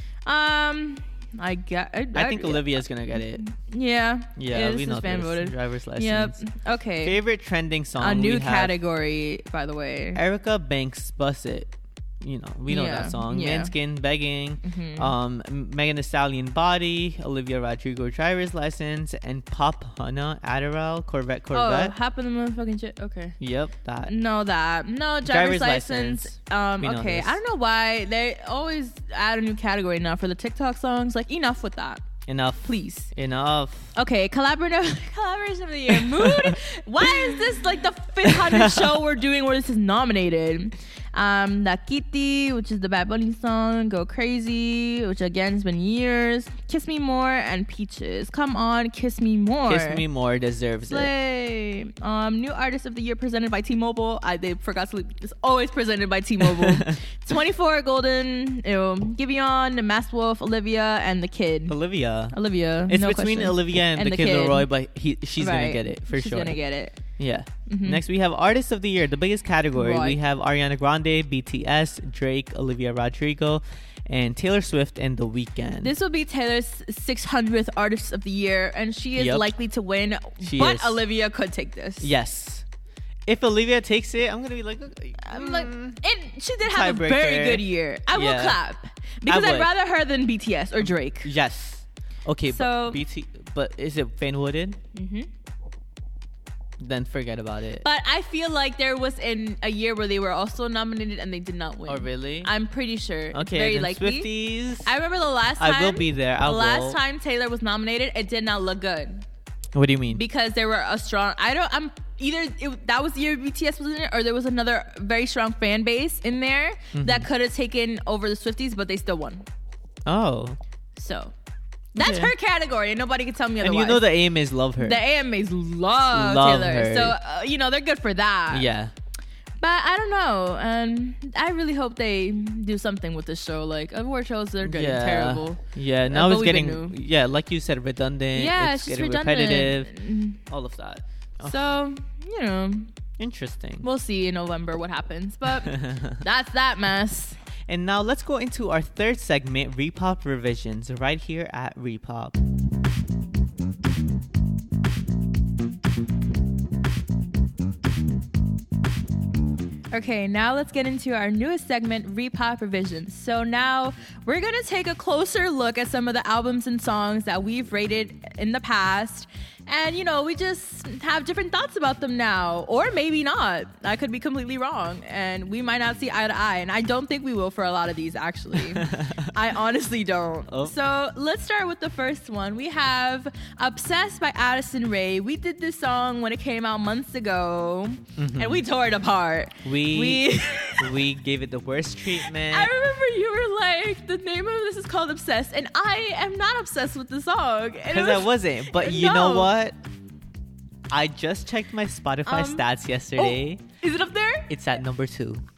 Um, I get. I, I think Olivia's gonna get Mm-hmm. it. Yeah. Yeah, this we is know fan this. voted. Driver's license. Yep. Okay. Favorite trending song. A new we have category, by the way. Erica Banks, "Bust It." You know, we know Yeah, that song. yeah. Mm-hmm. Manskin, begging. Um, Megan Thee Stallion, body. Olivia Rodrigo, driver's license, and Pop Hana, Adderall, Corvette, oh, Corvette. hop in the motherfucking shit. Okay. yep, that. No, that no driver's, Driver's license. license. We Um, know okay, this. I don't know why they always add a new category now for the TikTok songs. Like enough with that, Enough, please. Enough. Okay, collaborative collaboration of the year. Mood. why is this like the 500th show we're doing where this is nominated? Um, La Kitty, which is the Bad Bunny song, Go Crazy, which again has been years. Kiss Me More and Peaches. Come on, kiss me more. Kiss Me More deserves Slay. it. Um, new artist of the year presented by T-Mobile. I they forgot to. leave- It's always presented by T-Mobile. Twenty four Golden, ew, Giveon, Mass Wolf, Olivia, and the kid. Olivia. Olivia. It's no between question. Olivia and, the, kid, Leroy, but he, she's gonna Right. get it for She's sure. gonna get it. Yeah. Next, we have Artist of the Year, the biggest category. We Mm-hmm. Right. have Ariana Grande, BTS, Drake, Olivia Rodrigo, and Taylor Swift, and The Weeknd. This will be Taylor's 600th artist of the year, and she is Yep. likely to win. She but is. Olivia could take this. yes. If Olivia takes it, I'm gonna be like, okay, I'm like, mm. and she did have a very Tiebreaker. good year. I will Yeah. clap because I'd would. rather her than BTS or Drake. yes. Okay, So- but BT, but is it fan voted? Mm-hmm. Then forget about it. But I feel like there was in a year where they were also nominated and they did not win. oh, really? I'm pretty sure. It's okay, very then likely. Swifties. I remember the last time. I will be there. I the last will. time Taylor was nominated, it did not look good What do you mean? because there were a strong. I don't. I'm either it, that was the year BTS was in it, or there was another very strong fan base in there Mm-hmm. that could have taken over the Swifties, but they still won. oh, So that's Okay. her category, and nobody can tell me and otherwise. you know the aim is love her. the AMAs love, Love Taylor, her. so uh, you know they're good for that. yeah. But I don't know. Um, I really hope they do something with this show. Like award shows, they're getting terrible. Yeah, now but it's we've been getting new. yeah, like you said, redundant. Yeah, it's it's just getting redundant. repetitive. All of that. Oh, So you know, interesting. we'll see in November what happens. But that's that mess. and now let's go into our third segment, Repop revisions, right here at Repop. Okay, now let's get into our newest segment, Repop Revisions. So now we're gonna take a closer look at some of the albums and songs that we've rated in the past. And you know, we just have different thoughts about them now, or maybe not. I could be completely wrong, and we might not see eye to eye. And I don't think we will for a lot of these, actually. I honestly don't. Oh. So let's start with the first one. We have Obsessed by Addison Ray. We did this song when it came out months ago, and we tore it apart. We We. we, gave it the worst treatment. I remember you were like, the name of this is called Obsessed, and I am not obsessed with the song. And it Because I wasn't. But you know No. what? I just checked my Um, Spotify stats Oh, yesterday. is it up there? It's at number two.